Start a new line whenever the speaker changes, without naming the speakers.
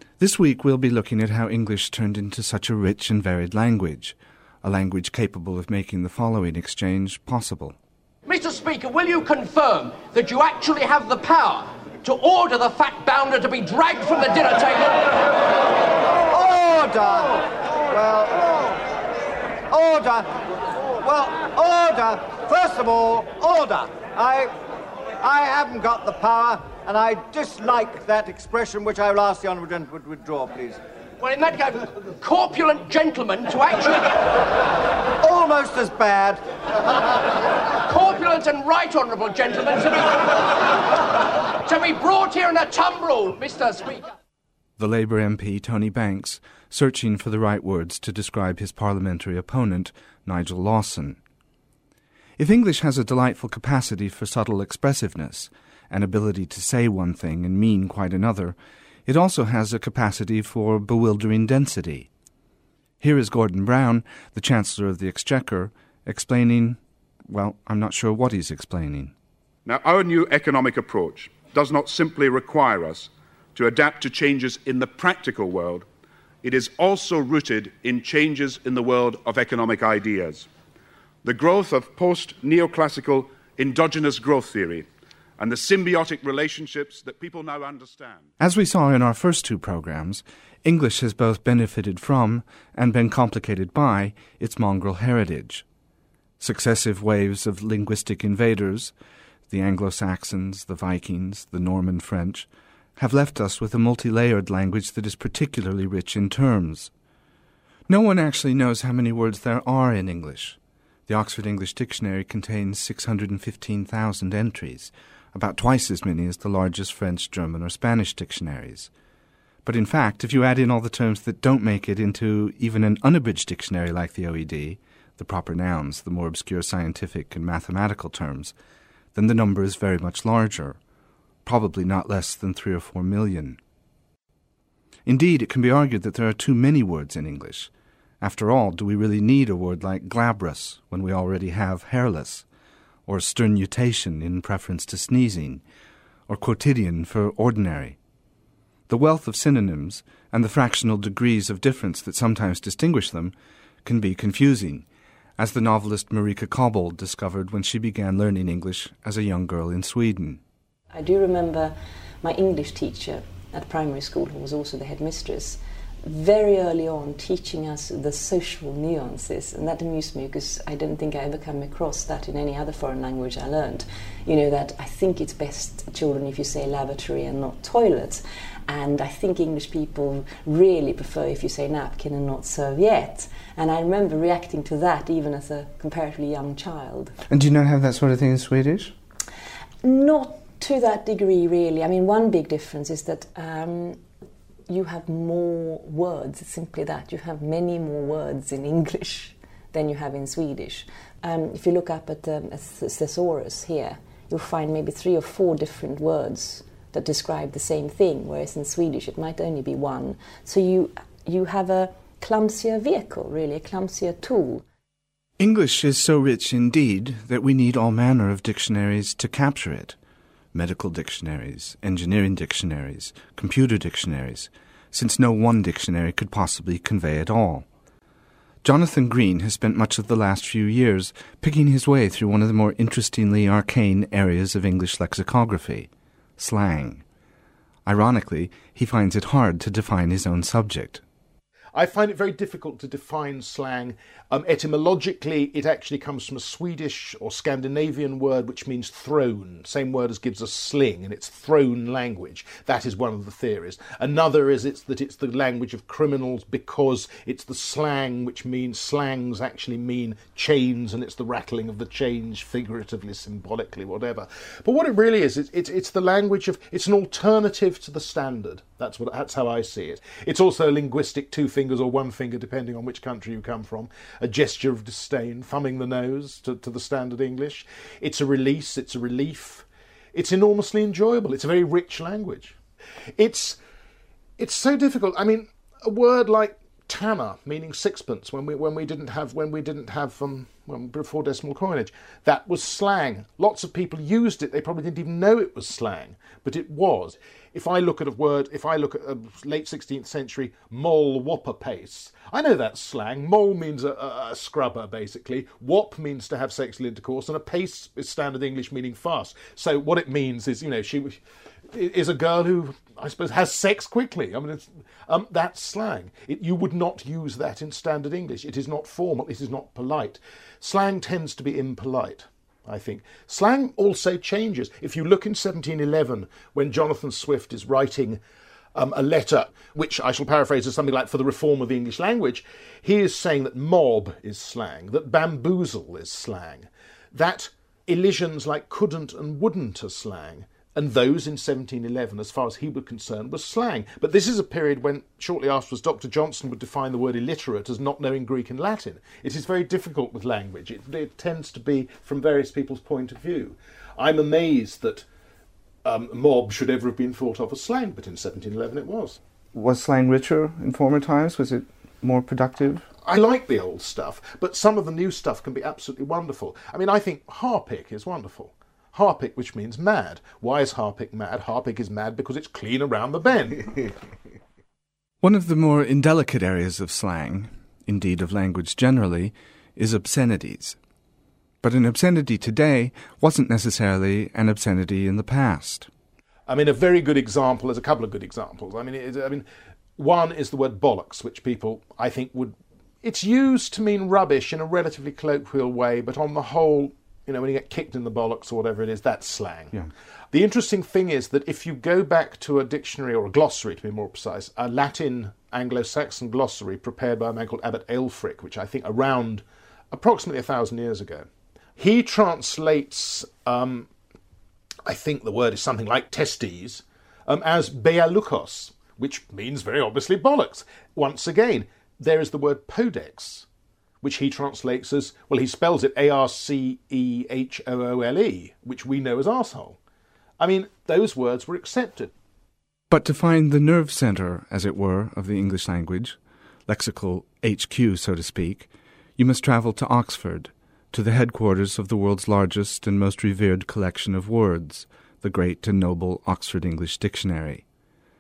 This week we'll be looking at how English turned into such a rich and varied language, a language capable of making the following exchange possible.
Mr. Speaker, will you confirm that you actually have the power to order the fat bounder to be dragged from the dinner table?
Order! Well, order! Well, order! First of all, order! I, I haven't got the power, and I dislike that expression, which I will ask the honourable gentleman to withdraw, please.
Well, in that case, corpulent gentleman to actually.
Almost as bad.
corpulent and right honourable gentlemen to be. to be brought here in a tumbrel, Mr. Speaker.
The Labour MP Tony Banks searching for the right words to describe his parliamentary opponent, Nigel Lawson. If English has a delightful capacity for subtle expressiveness, an ability to say one thing and mean quite another, it also has a capacity for bewildering density. Here is Gordon Brown, the Chancellor of the Exchequer, explaining, well, I'm not sure what he's explaining.
Now, our new economic approach does not simply require us to adapt to changes in the practical world, it is also rooted in changes in the world of economic ideas. The growth of post neoclassical endogenous growth theory and the symbiotic relationships that people now understand.
As we saw in our first two programs, English has both benefited from and been complicated by its mongrel heritage. Successive waves of linguistic invaders, the Anglo Saxons, the Vikings, the Norman French, have left us with a multi layered language that is particularly rich in terms. No one actually knows how many words there are in English. The Oxford English Dictionary contains 615,000 entries, about twice as many as the largest French, German, or Spanish dictionaries. But in fact, if you add in all the terms that don't make it into even an unabridged dictionary like the OED, the proper nouns, the more obscure scientific and mathematical terms, then the number is very much larger, probably not less than three or four million. Indeed, it can be argued that there are too many words in English. After all, do we really need a word like glabrous when we already have hairless? Or sternutation in preference to sneezing, or quotidian for ordinary. The wealth of synonyms and the fractional degrees of difference that sometimes distinguish them can be confusing, as the novelist Marika Cobbold discovered when she began learning English as a young girl in Sweden.
I do remember my English teacher at primary school, who was also the headmistress, very early on teaching us the social nuances, and that amused me because I didn't think I ever come across that in any other foreign language I learned. You know, that I think it's best, children, if you say lavatory and not toilet, and I think English people really prefer if you say napkin and not serviette. And I remember reacting to that even as a comparatively young child.
And do you not have that sort of thing in Swedish?
Not to that degree, really. I mean, one big difference is that. Um, you have more words. It's simply that you have many more words in English than you have in Swedish. Um, if you look up at the thesaurus here, you'll find maybe three or four different words that describe the same thing, whereas in Swedish it might only be one. So you you have a clumsier vehicle, really, a clumsier tool.
English is so rich indeed that we need all manner of dictionaries to capture it medical dictionaries, engineering dictionaries, computer dictionaries, since no one dictionary could possibly convey it all. Jonathon Green has spent much of the last few years picking his way through one of the more interestingly arcane areas of English lexicography slang. Ironically, he finds it hard to define his own subject.
I find it very difficult to define slang. Um, etymologically, it actually comes from a Swedish or Scandinavian word which means thrown. Same word as gives us sling, and it's thrown language. That is one of the theories. Another is it's that it's the language of criminals because it's the slang which means slangs actually mean chains, and it's the rattling of the chains, figuratively, symbolically, whatever. But what it really is, it's, it's, it's the language of it's an alternative to the standard. That's what that's how I see it. It's also linguistic two fingers or one finger, depending on which country you come from, a gesture of disdain, thumbing the nose to, to the standard English. It's a release, it's a relief. It's enormously enjoyable. It's a very rich language. It's it's so difficult. I mean, a word like tanner, meaning sixpence, when we when we didn't have when we didn't have um, before decimal coinage. That was slang. Lots of people used it. They probably didn't even know it was slang, but it was. If I look at a word, if I look at a late 16th century mole whopper pace, I know that's slang. Mole means a, a, a, scrubber, basically. Wop means to have sexual intercourse, and a pace is standard English meaning fast. So what it means is, you know, she is a girl who, I suppose, has sex quickly. I mean, um, that's slang. It, you would not use that in standard English. It is not formal. It is not polite. Slang tends to be impolite. I think. Slang also changes. If you look in 1711, when Jonathan Swift is writing um, a letter, which I shall paraphrase as something like for the reform of the English language, he is saying that mob is slang, that bamboozle is slang, that elisions like couldn't and wouldn't are slang, and those in 1711, as far as he was concerned, were slang. But this is a period when, shortly afterwards, Dr. Johnson would define the word illiterate as not knowing Greek and Latin. It is very difficult with language. It, it tends to be from various people's point of view. I'm amazed that um, mob should ever have been thought of as slang, but in 1711 it was.
Was slang richer in former times? Was it more productive?
I like the old stuff, but some of the new stuff can be absolutely wonderful. I mean, I think Harpic is wonderful. Harpic, which means mad. Why is Harpic mad? Harpic is mad because it's clean around the bend.
One of the more indelicate areas of slang, indeed of language generally, is obscenities. But an obscenity today wasn't necessarily an obscenity in the past.
I mean, a very good example, there's a couple of good examples. I mean, it, I mean, one is the word bollocks, which people, I think, would. It's used to mean rubbish in a relatively colloquial way, but on the whole, you know, when you get kicked in the bollocks or whatever it is, that's slang.
Yeah.
The interesting thing is that if you go back to a dictionary or a glossary, to be more precise, a Latin Anglo-Saxon glossary prepared by a man called Abbot Aelfric, which I think around approximately a thousand years ago, he translates, um, I think the word is something like testes, um, as bealukos, which means very obviously bollocks. Once again, there is the word podex, which he translates as, well, he spells it A R C E H O O L E, which we know as arsehole. I mean, those words were accepted.
But to find the nerve centre, as it were, of the English language, lexical HQ, so to speak, you must travel to Oxford, to the headquarters of the world's largest and most revered collection of words, the great and noble Oxford English Dictionary.